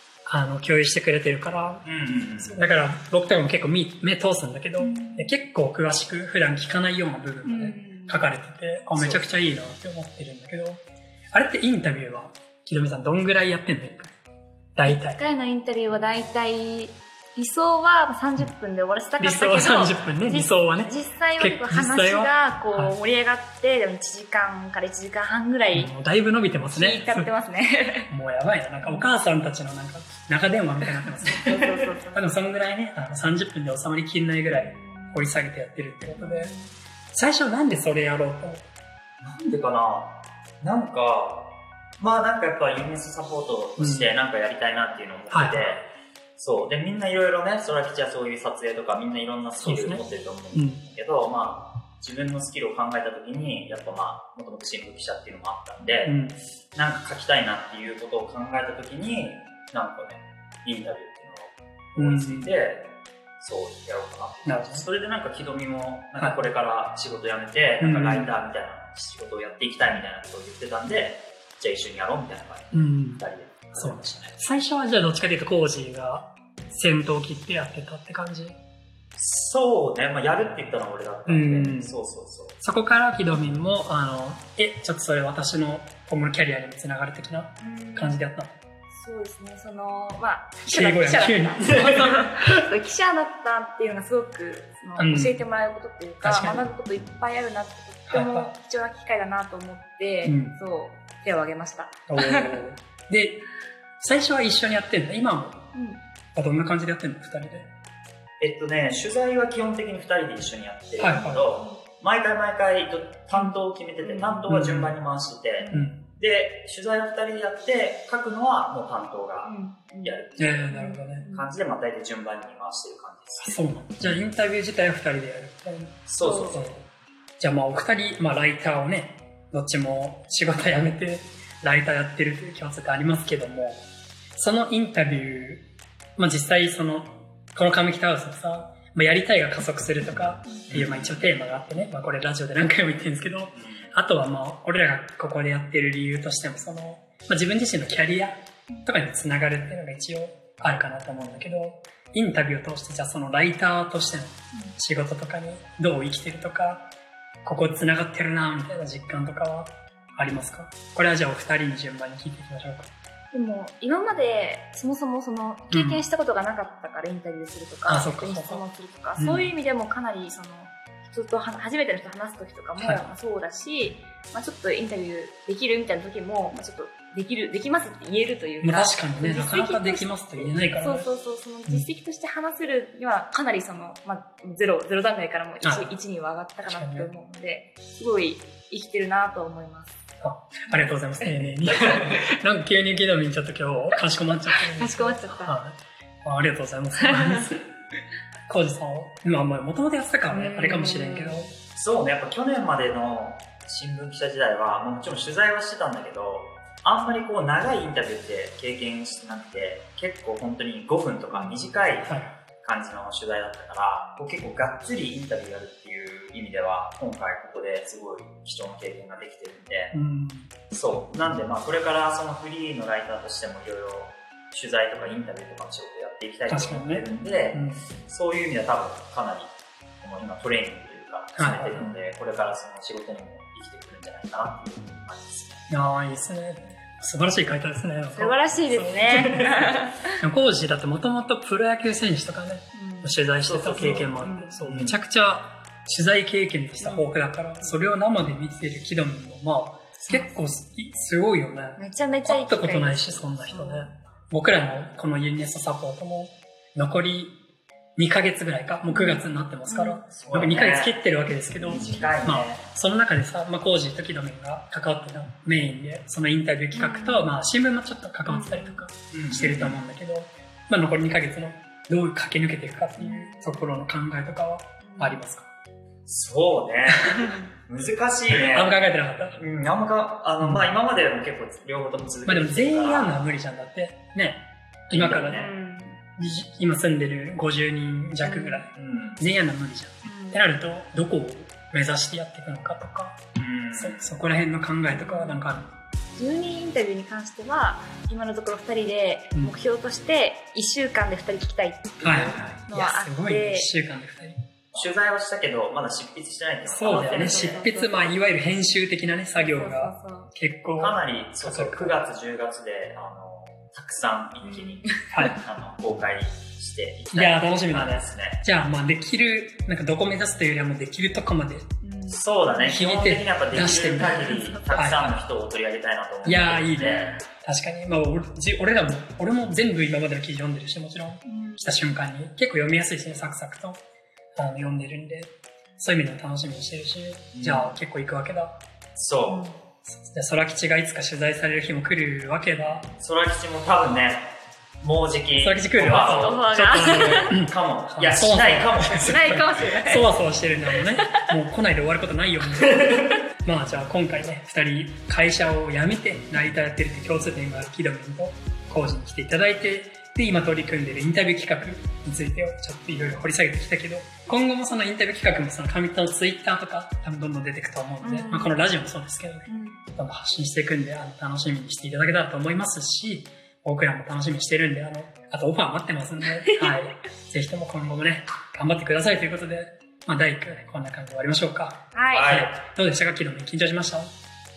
あの、共有してくれてるから、うんうんうん。だから僕とかも結構見目通すんだけど、うんで結構詳しく普段聞かないような部分うんまで書かれてて、あそうめちゃくちゃいいなって思ってるんだけど、あれってインタビューは、木戸美さんどんぐらいやってんの大一体。回のインタビューは大体、理想は30分で終わらせたか理ったけ想ど、は30分ね、実理想はね。実際は結構結実話際がはこう盛り上がって、でも1時間から1時間半ぐらいもうだいぶ伸びてます聞いねた。ってますね。もうやばいな。なんかお母さんたちのなんか中電話みたいになってますね。そうそうそうそまあでもそのぐらいね、あの30分で収まりきんないぐらい掘り下げてやってるってことで、最初なんでそれやろうと思ってなんでかななんか、まあなんかやっぱユーネスサポートとしてなんかやりたいなっていうのを思ってて、はいそう。で、みんないろいろね、空吉はそういう撮影とかみんないろんなスキル持ってると思うんだん。けど、まあ、自分のスキルを考えたときに、やっぱまあ、もともと新聞記者っていうのもあったんで、うん。なんか書きたいなっていうことを考えたときに、なんかね、インタビューっていうのを思いついて、そうやろうかなってなるほそれでなんか木戸美もなはんかいこれから仕事辞めて、うんなんかライターみたいな仕事をやっていきたいみたいなことを言ってたんで、じゃあ一緒にやろうみたいな感じど。うん。で、二人で。そうでしたね。最初はじゃあどっちかというとコージーが先頭を切ってやってたって感じそうね、まあ、やるって言ったのは俺だったんで、うんそうそうそう。 そこから木戸民も、あの、え、ちょっとそれ私の今後のキャリアにもつながる的なう感じでやったの。そうですね、その、まあ、記敬者語だやん、急にっ。た。記者だったっていうのがすごく、そのうん教えてもらうことっていうか、確かに学ぶこといっぱいあるなって、とってはいはも貴重な機会だなと思って、うんそう、手を挙げました。 おーで、最初は一緒にやってんの今も。うん。あどんな感じでやってんの二人で。えっとね、取材は基本的に二人で一緒にやってるんだけど、はい毎回毎回ど担当を決めてて、担当は順番に回してて、うん。で、取材を二人でやって、書くのはもう担当がうん。やるってえいー、なるほどね。う感じで、まあ大体順番に回してる感じです。そうなのじゃあインタビュー自体は2人でやるみたいなそうそうそう。じゃあまあお二人、まあ、ライターをねどっちも仕事辞めてライターやってるという共通点ありますけどもそのインタビュー、まあ、実際そのこの上北ハウスのさ、まあ、やりたいが加速するとかっていう、まあ、一応テーマがあってね、まあ、これラジオで何回も言ってるんですけどあとはまあ俺らがここでやってる理由としてもその、まあ、自分自身のキャリアとかにつながるっていうのが一応あるかなと思うんだけどインタビューを通してじゃあそのライターとしての仕事とかにどう生きてるとかここつながってるなみたいな実感とかはありますかこれはじゃあお二人に順番に聞いていきましょうかでも、今まで、そもそもその、経験したことがなかったから、インタビューするとあか、そっか人に質問するとか、うんそういう意味でもかなり、その、人とは、初めての人と話す時とかもはいそうだし、まあちょっとインタビューできるみたいな時も、まあちょっと、できる、できますって言えるというまあか、確かにねなかなかできますと言えないから、そうね、そうそう、その実績として話せるには、かなりその、まあ、ゼロ、ゼロ段階からもは 1, 1には上がったかなって思うので、すごい生きてるなと思います。ありがとうございます丁寧になんか急に木の実ちょっと今日かしこまっちゃってるんですかしこまっちゃった。はい。あありがとうございます。コウジさんは、まあ、もともとやってたからね、あれかもしれんけど。そうね、やっぱ去年までの新聞記者時代は、まあもちろん取材はしてたんだけど、あんまりこう長いインタビューって経験してなくて、結構本当に5分とか短いはい。感じの取材だったから、こう結構がっつりインタビューやるっていう意味では、今回ここですごい貴重な経験ができてるんで、うん。そう。なんで、まあ、これからそのフリーのライターとしてもいろいろ取材とかインタビューとかの仕事やっていきたいと思ってるんで、うんそういう意味では多分かなり、この今トレーニングというか、はいされてるので、これからその仕事にも生きてくるんじゃないかなっていう感じですね。いやーいいですね。素晴らしい回答ですね。素晴らしいですね。コウジだってもともとプロ野球選手とかね、取材してた経験もあって、そそうそうめちゃくちゃ取材経験として豊富だから、それを生で見てる木戸も、まあ、結構すすごいよね。めちゃめちゃ会いいっ機たこ会とないし、そんな人ね。僕らのこのユニエストサポートも、残り2ヶ月ぐらいか、もう9月になってますから、うんす僕2ヶ月切ってるわけですけど、短いね。まあ、その中でさ、まあ、コージーとキドミンが関わってたメインで、そのインタビュー企画と、うんまあ、新聞もちょっと関わってたりとかうんしてると思うんだけど、まあ、残り2ヶ月のどう駆け抜けていくかっていうところの考えとかはありますか、そうね。難しいね。あんま考えてなかったうん、あんまか、あの、まあ今までも結構両方とも続まけあてでもきてる全員からやるのは無理じゃんだって、ね、今からね、うんに今住んでる50人弱ぐらいうん全員やるの無理じゃんってなるとどこを目指してやっていくのかとかうんそそこら辺の考えとかはなんかある10人インタビューに関しては今のところ2人でうん目標として1週間で2人聞きたいっていうはいのいやはあって、すごいね1週間で2人取材はしたけど、まだ執筆してないっていうのそうがだよ変ねわって執るんで筆まあいわゆる編集的なね作業がそうそう結構かはなり、そうそう、9月、10月で、あの、たくさん一気に、いあの、公開していきいたい。やー楽しみだでねすね。じゃあまあできるなんかどこ目指すというよりはもうできるとこまでそううんそうだね、聞基いて本的にやっぱで出しきてるみたい限り、たくさんの人を取り上げたいなと思っているんでやーいいね。確かにまあ俺じ俺らも俺も全部今までの記事読んでるしもちろんうん来た瞬間に結構読みやすいしねサクサクとあの読んでるんでそういう意味でも楽しみにしてるし、うんじゃあ結構行くわけだそう。じゃあ空吉がいつか取材される日も来るわけだ空吉も多分ね、もうじき、空吉来るオファーオフをァーがかも。いあや、そうしないかも。しないかもしれないそわそわしてるんだもんねもう来ないで終わることないよみ まあじゃあ今回ね2人会社を辞めてライターやってるって共通点があるキドメンと工事に来ていただいてで今取り組んでるインタビュー企画についてをちょっといろいろ掘り下げてきたけど今後もそのインタビュー企画もその上田のツイッターとか多分どんどん出てくと思うんで、うんまあ、このラジオもそうですけどねうんどんどん発信していくんであの楽しみにしていただけたらと思いますし僕らも楽しみにしてるんであのあとオファー待ってますんで、はい、ぜひとも今後もね頑張ってくださいということで、まあ、第1回はねこんな感じで終わりましょうか、はい、はいどうでしたか昨日ね緊張しました緊